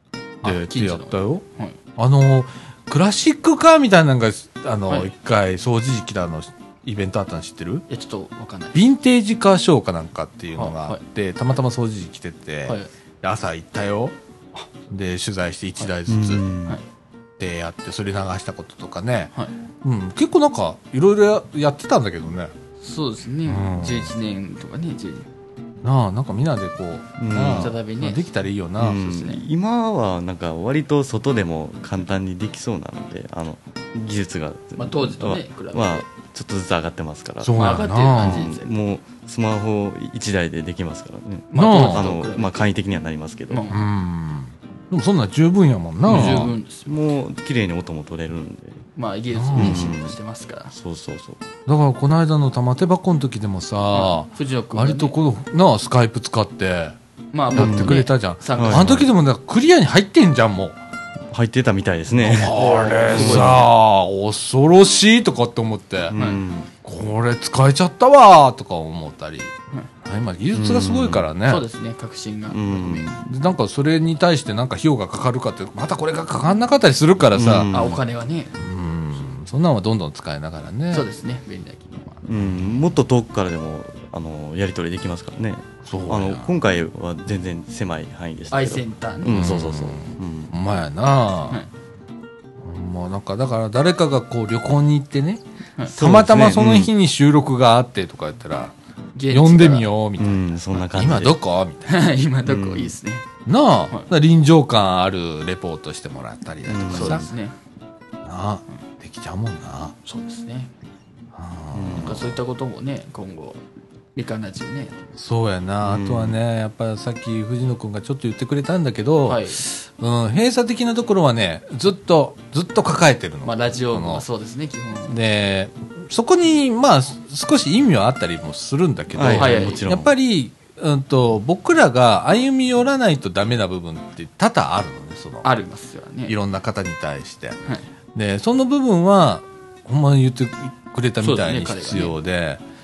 あで、近で所やのったよ。はい。あの、クラシックカーみたいなのが、あの、一、はい回、掃除時期だの、イベントあったの知ってるいや、ちょっとわかんないヴ。ィンテージカーショーかなんかっていうのがあって、たまたま掃除時来てて、はい。で朝行ったよ。で、取材して1台ずつ。うんってやってそれ流したこととかね、はい。うん、結構なんかいろいろやってたんだけどねそうですね。ん11年とかね、12年。なあなんかみんなでこう、うんなあ再びねできたらいいよな、うんそうですね今はなんか割と外でも簡単にできそうなのであの技術が、まあ当時とねま比べてまあ、ちょっとずつ上がってますからそうや上がってるな感じですよね。もうスマホ1台でできますからねまああの当時と比べ、てまあ、簡易的にはなりますけど、まあうんでもそんなん十分やもんな十分です。もう綺麗に音も取れるんでまあ、技術もね、進歩してますから。そうそうそうだからこの間の玉手箱の時でもさ、藤野君がね割とこのなあスカイプ使ってまあ、やってくれたじゃん、参加あの時でもなんかクリアに入ってんじゃんもう入ってたみたいですね、あれさあ恐ろしいとかって思って、うん、これ使えちゃったわーとか思ったり、今技術がすごいからね、そうですね、革新が。うんでなんかそれに対してなんか費用がかかるかってまたこれがかかんなかったりするからさ、うんあ、お金はね、うんそんなんはどんどん使いながらねそうですね、便利な機能は。うん、もっと遠くからでもあのやり取りできますからねそうやあの今回は全然狭い範囲でしたアけイどセンターうね。んそうそうそう、うんほんまやな、はいほんまなんかだから誰かがこう旅行に行ってね、はいたまたまその日に収録があってとか言ったら、現地から呼んでみようみうたいな、ん、そんな感じで今どこみたい 今どこいいですね。ななあ、いだから臨場感あるレポートしてもらったりだとうんかそうさ、ですね。なあできちゃうもんなそうですね。あーなんかそういったこともね、今後、みかんラジオね。そうやな、うんあとはねやっぱりさっき藤野君がちょっと言ってくれたんだけど、はうい。ん、閉鎖的なところはねずっとずっと抱えてるの、まあ、ラジオこものそうですね、基本。でそこにまあす少し意味はあったりもするんだけど、はい、はいもちろんやっぱり、うん、と僕らが歩み寄らないとダメな部分って多々あるのねそのありますよね。いろんな方に対して。はい。でその部分はほんまに言ってくれたみたいにそうです必ね要で、